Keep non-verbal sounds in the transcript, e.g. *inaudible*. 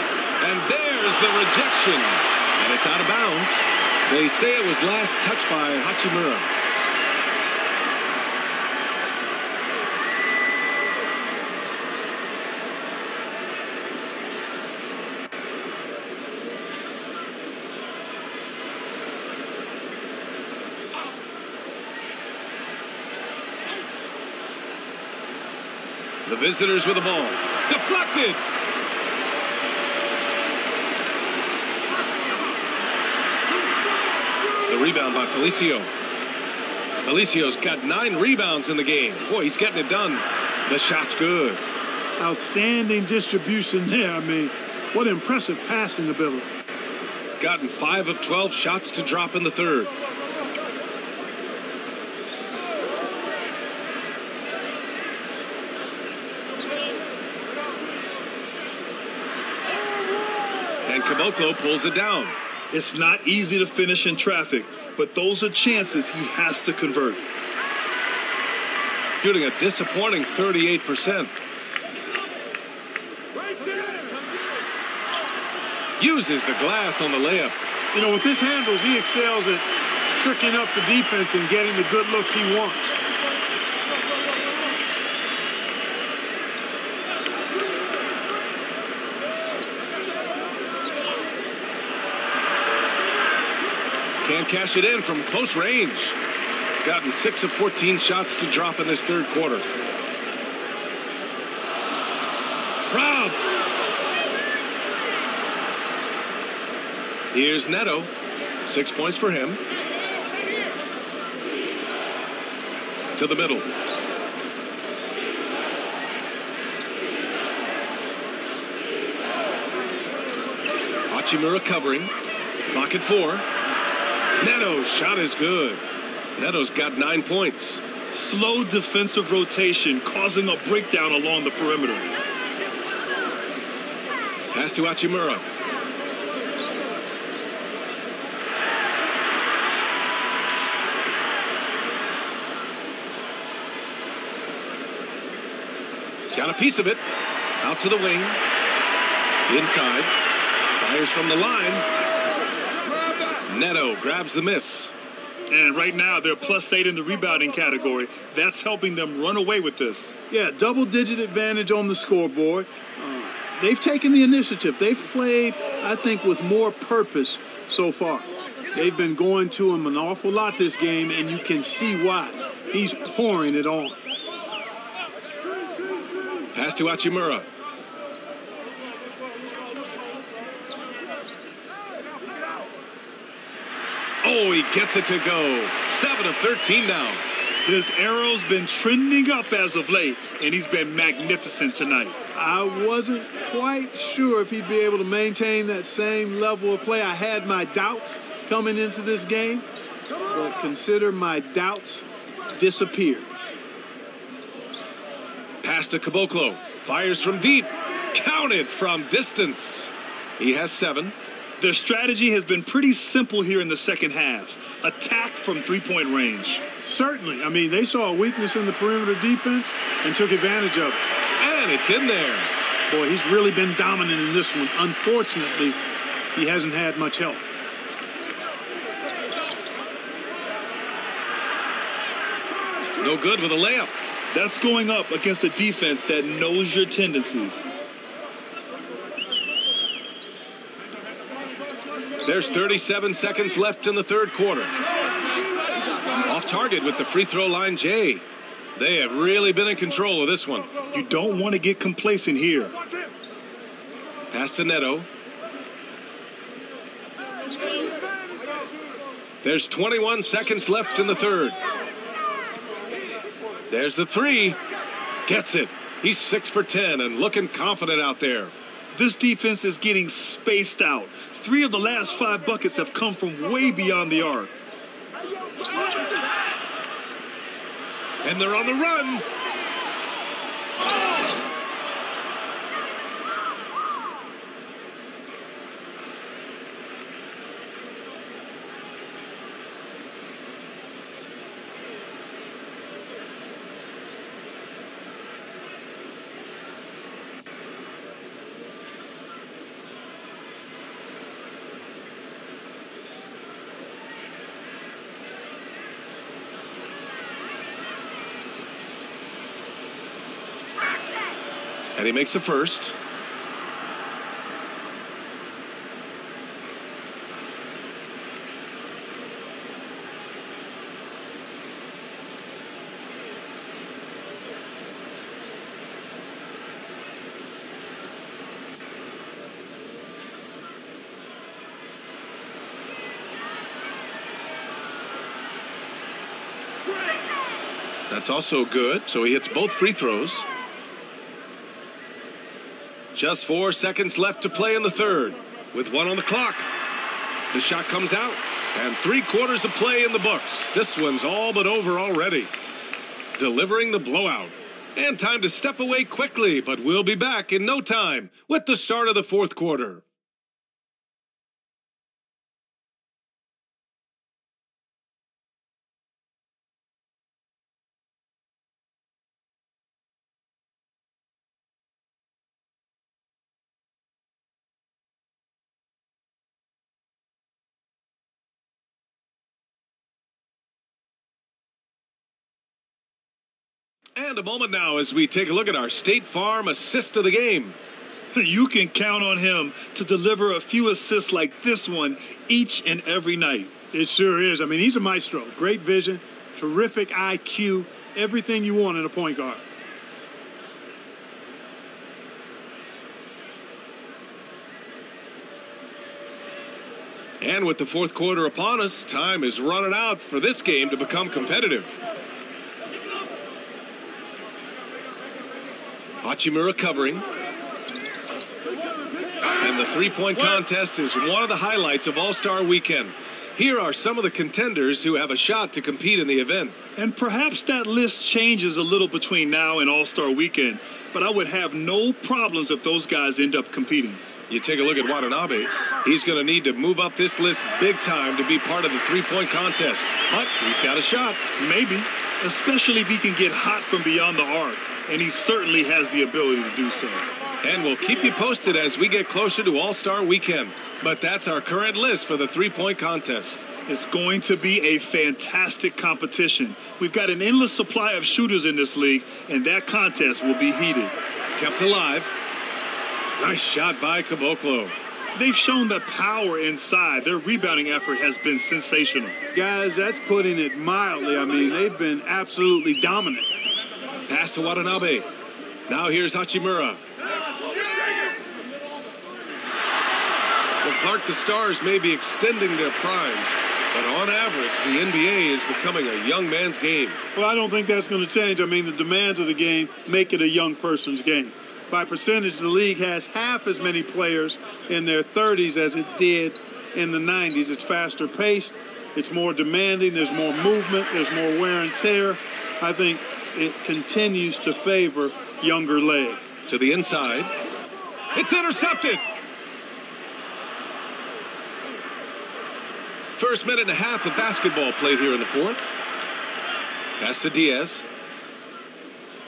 And there's the rejection. And it's out of bounds. They say it was last touched by Hachimura. The visitors with the ball. Deflected. Rebound by Felicio. Felicio's got nine rebounds in the game. Boy, he's getting it done. The shot's good. Outstanding distribution there. I mean, what impressive passing ability. Gotten five of 12 shots to drop in the third. And Caboclo pulls it down. It's not easy to finish in traffic, but those are chances he has to convert. Shooting a disappointing 38%. Uses the glass on the layup. You know, with his handles, he excels at tricking up the defense and getting the good looks he wants. Can't cash it in from close range. Gotten 6 of 14 shots to drop in this third quarter. Robbed. Here's Neto. Six points for him. To the middle. Hachimura covering. Clock at four. Neto's shot is good. Neto's got nine points. Slow defensive rotation causing a breakdown along the perimeter. Pass to Hachimura. Got a piece of it. Out to the wing. Inside. Fires from the line. Neto grabs the miss. And right now, they're plus eight in the rebounding category. That's helping them run away with this. Yeah, double digit advantage on the scoreboard. Uh, they've taken the initiative. They've played, I think, with more purpose so far. They've been going to him an awful lot this game, and you can see why. He's pouring it on. Pass to Hachimura. Oh, he gets it to go. 7 of 13 now. His arrow's been trending up as of late, and he's been magnificent tonight. I wasn't quite sure if he'd be able to maintain that same level of play. I had my doubts coming into this game, but consider my doubts disappeared. Pass to Caboclo. Fires from deep. Counted from distance. He has seven. Their strategy has been pretty simple here in the second half. Attack from three-point range. Certainly. I mean, they saw a weakness in the perimeter defense and took advantage of it. And it's in there. Boy, he's really been dominant in this one. Unfortunately, he hasn't had much help. No good with a layup. That's going up against a defense that knows your tendencies. There's 37 seconds left in the third quarter. Off target with the free throw line, Jay. They have really been in control of this one. You don't want to get complacent here. Pass to Neto. There's 21 seconds left in the third. There's the three. Gets it. He's six for 10 and looking confident out there. This defense is getting spaced out. Three of the last five buckets have come from way beyond the arc. And they're on the run. He makes the first. That's also good. So he hits both free throws. Just four seconds left to play in the third, with one on the clock. The shot comes out, and three quarters of play in the books. This one's all but over already. Delivering the blowout. And time to step away quickly, but we'll be back in no time with the start of the fourth quarter. And a moment now as we take a look at our State Farm assist of the game. *laughs* You can count on him to deliver a few assists like this one each and every night. It sure is. I mean, he's a maestro. Great vision, terrific IQ, everything you want in a point guard. And with the fourth quarter upon us, time is running out for this game to become competitive. Hachimura covering. And the three-point contest is one of the highlights of All-Star Weekend. Here are some of the contenders who have a shot to compete in the event. And perhaps that list changes a little between now and All-Star Weekend, but I would have no problems if those guys end up competing. You take a look at Watanabe. He's going to need to move up this list big time to be part of the three-point contest. But he's got a shot. Maybe, especially if he can get hot from beyond the arc and he certainly has the ability to do so. And we'll keep you posted as we get closer to All Star Weekend. But that's our current list for the three point contest. It's going to be a fantastic competition. We've got an endless supply of shooters in this league, and that contest will be heated. Kept alive. Nice shot by Caboclo. They've shown the power inside. Their rebounding effort has been sensational. Guys, that's putting it mildly. I mean, they've been absolutely dominant. Pass to Watanabe. Now here's Hachimura. Well, Clark, the Stars may be extending their primes, but on average, the NBA is becoming a young man's game. Well, I don't think that's going to change. I mean, the demands of the game make it a young person's game. By percentage, the league has half as many players in their 30s as it did in the 90s. It's faster paced, it's more demanding, there's more movement, there's more wear and tear. I think it continues to favor younger legs. To the inside. It's intercepted. First minute and a half of basketball played here in the fourth. Pass to Diaz.